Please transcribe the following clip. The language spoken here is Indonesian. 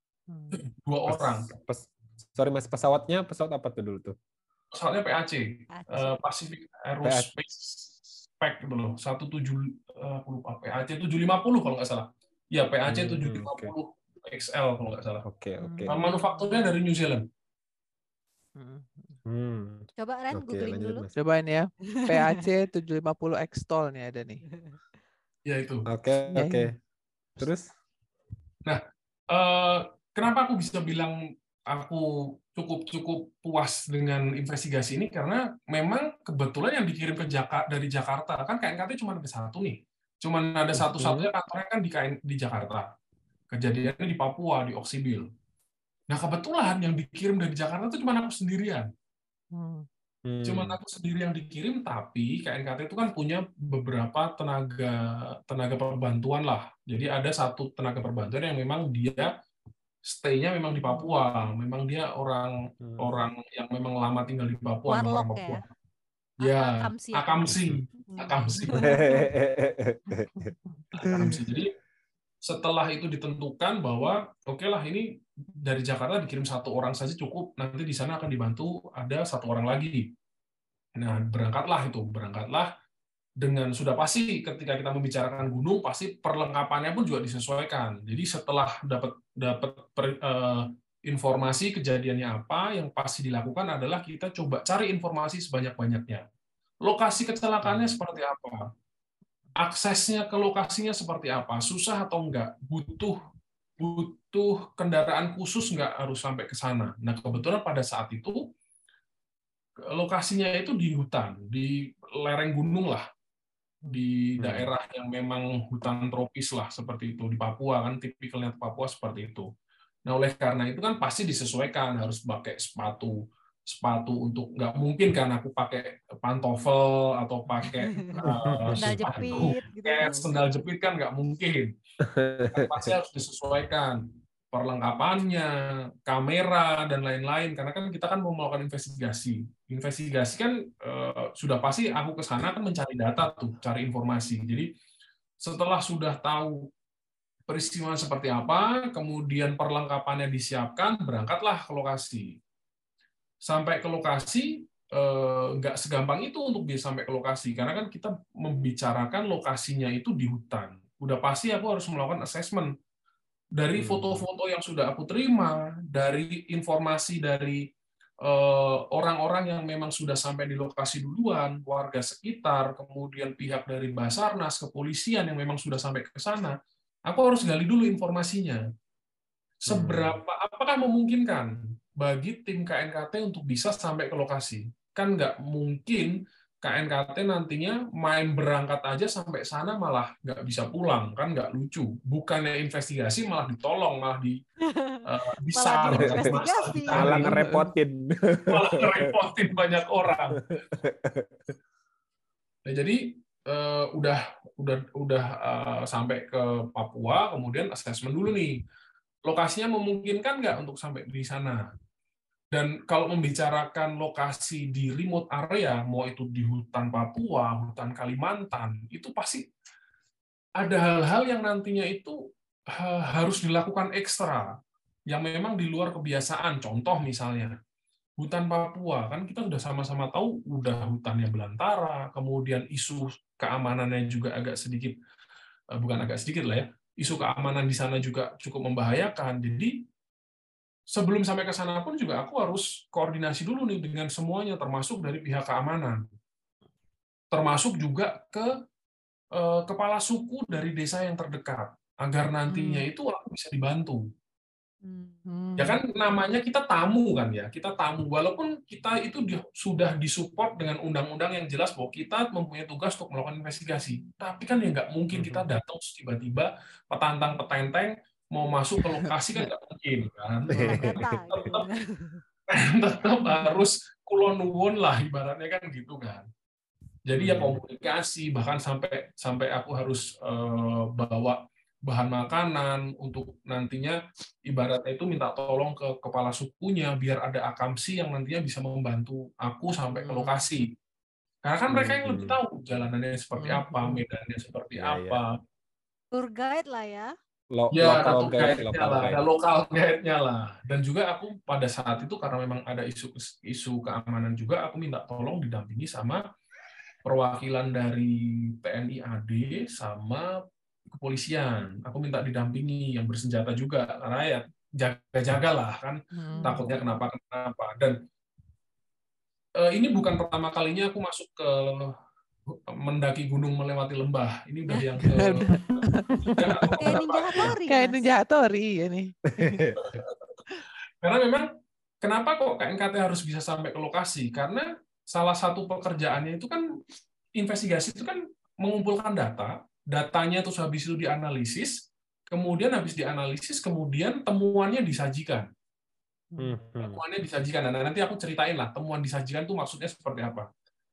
dua Pes- orang. pes- sorry mas, pesawatnya pesawat apa tuh dulu tuh? Pesawatnya PAC, Aceh. eh, Pacific Aerospace Pack gitu loh, 17 eh, aku lupa PAC 750 kalau nggak salah. Ya PAC Hmm, 750 XL kalau nggak salah. Oke oke. Eh, Manufakturnya dari New Zealand. Hmm. Hmm. Coba Ren Oke googling lanjut dulu. mas. Cobain ya. PAC 750 X-Tol nih ada nih. Ya itu. Oke Ya, oke. ya. Terus? Eh, kenapa aku bisa bilang aku cukup cukup puas dengan investigasi ini karena memang kebetulan yang dikirim ke Jakarta dari Jakarta kan KNKT cuma ada satu nih, cuma ada satu-satunya kantornya kan di KN, di Jakarta. Kejadiannya di Papua di Oksibil. Nah kebetulan yang dikirim dari Jakarta itu cuma aku sendirian. Hmm. Hmm. Cuman aku sendiri yang dikirim, tapi KNKT itu kan punya beberapa tenaga tenaga perbantuan lah. Jadi ada satu tenaga perbantuan yang memang dia stay-nya memang di Papua. Memang dia orang Hmm. orang yang memang lama tinggal di Papua, memang orang Warlock Papua. ya? Ya, Akamsi, Akamsi, Hmm. Akamsi, Akamsi. Jadi setelah itu ditentukan bahwa oke lah ini dari Jakarta dikirim satu orang saja cukup, nanti di sana akan dibantu ada satu orang lagi. Nah, berangkatlah itu, berangkatlah dengan sudah pasti ketika kita membicarakan gunung pasti perlengkapannya pun juga disesuaikan. Jadi setelah dapat dapat per- eh, informasi kejadiannya apa, yang pasti dilakukan adalah kita coba cari informasi sebanyak-banyaknya. Lokasi kecelakaannya seperti apa? Aksesnya ke lokasinya seperti apa? Susah atau enggak? Butuh butuh kendaraan khusus nggak harus sampai ke sana. Nah, kebetulan pada saat itu lokasinya itu di hutan, di lereng gunung lah, di Hmm. daerah yang memang hutan tropis lah seperti itu di Papua kan tipikalnya Papua seperti itu. Nah oleh karena itu kan pasti disesuaikan harus pakai sepatu sepatu untuk nggak mungkin kan aku pakai pantofel atau pakai Sendal sepatu jepit gitu. kayak sendal jepit kan nggak mungkin Kan pasti harus disesuaikan perlengkapannya, kamera dan lain-lain karena kan kita kan mau melakukan investigasi. Investigasi kan eh, sudah pasti aku ke sana kan mencari data tuh, cari informasi. Jadi setelah sudah tahu peristiwa seperti apa, kemudian perlengkapannya disiapkan, berangkatlah ke lokasi. Sampai ke lokasi eh, nggak segampang itu untuk bisa sampai ke lokasi karena kan kita membicarakan lokasinya itu di hutan. Udah pasti aku harus melakukan assessment dari Hmm. foto-foto yang sudah aku terima, dari informasi dari eh, orang-orang yang memang sudah sampai di lokasi duluan, warga sekitar, kemudian pihak dari Basarnas, kepolisian yang memang sudah sampai ke sana, aku harus gali dulu informasinya. Seberapa, apakah memungkinkan bagi tim KNKT untuk bisa sampai ke lokasi? Kan nggak mungkin KNKT nantinya main berangkat aja sampai sana malah nggak bisa pulang kan nggak lucu. Bukannya investigasi malah ditolong malah di eh, disar Malah ngerepotin. malah ngerepotin banyak orang. Nah jadi eh, udah udah udah eh, sampai ke Papua kemudian assessment dulu nih. Lokasinya memungkinkan nggak untuk sampai di sana dan kalau membicarakan lokasi di remote area, mau itu di hutan Papua, hutan Kalimantan, itu pasti ada hal-hal yang nantinya itu eh, harus dilakukan ekstra, yang memang di luar kebiasaan. Contoh misalnya, hutan Papua, kan kita sudah sama-sama tahu, udah hutannya belantara, kemudian isu keamanannya juga agak sedikit, eh, bukan agak sedikit lah ya, isu keamanan di sana juga cukup membahayakan. Jadi sebelum sampai ke sana pun juga aku harus koordinasi dulu nih dengan semuanya, termasuk dari pihak keamanan, termasuk juga ke eh, kepala suku dari desa yang terdekat, agar nantinya Hmm. itu aku bisa dibantu. Hmm. Ya kan namanya kita tamu kan ya, kita tamu. Walaupun kita itu di- sudah disupport dengan undang-undang yang jelas bahwa kita mempunyai tugas untuk melakukan investigasi. Tapi kan ya nggak mungkin kita datang terus tiba-tiba petantang petenteng mau masuk ke lokasi kan nggak mungkin kan. Olah data gitu. Tetap, tetap harus kulon nuwun lah ibaratnya kan gitu kan. Jadi ya komunikasi bahkan sampai sampai aku harus eh, bawa bahan makanan untuk nantinya ibaratnya itu minta tolong ke kepala sukunya biar ada akamsi yang nantinya bisa membantu aku sampai ke Hmm. lokasi. Karena kan mereka yang lebih Hmm. tahu jalanannya seperti Hmm. apa, medannya seperti Ya, ya. apa. Tour guide lah ya. Lo, Ya, local ada guide, guide-nya local lah, guide. ada lokal guide-nya lah. Dan juga aku pada saat itu karena memang ada isu isu keamanan juga, aku minta tolong didampingi sama perwakilan dari TNI AD sama kepolisian. Aku minta didampingi yang bersenjata juga karena ya jaga-jaga lah kan Hmm. takutnya kenapa kenapa dan eh, ini bukan pertama kalinya aku masuk ke mendaki gunung melewati lembah. Ini udah yang ke Kayak. Ninja Hattori. Kayak. Ninja ya nih. Karena memang kenapa kok KNKT harus bisa sampai ke lokasi? Karena salah satu pekerjaannya itu kan investigasi itu kan mengumpulkan data, datanya terus habis itu dianalisis, kemudian habis dianalisis, kemudian temuannya disajikan. Hmm, hmm. Temuannya disajikan. Nah, nanti aku ceritain lah temuan disajikan itu maksudnya seperti apa.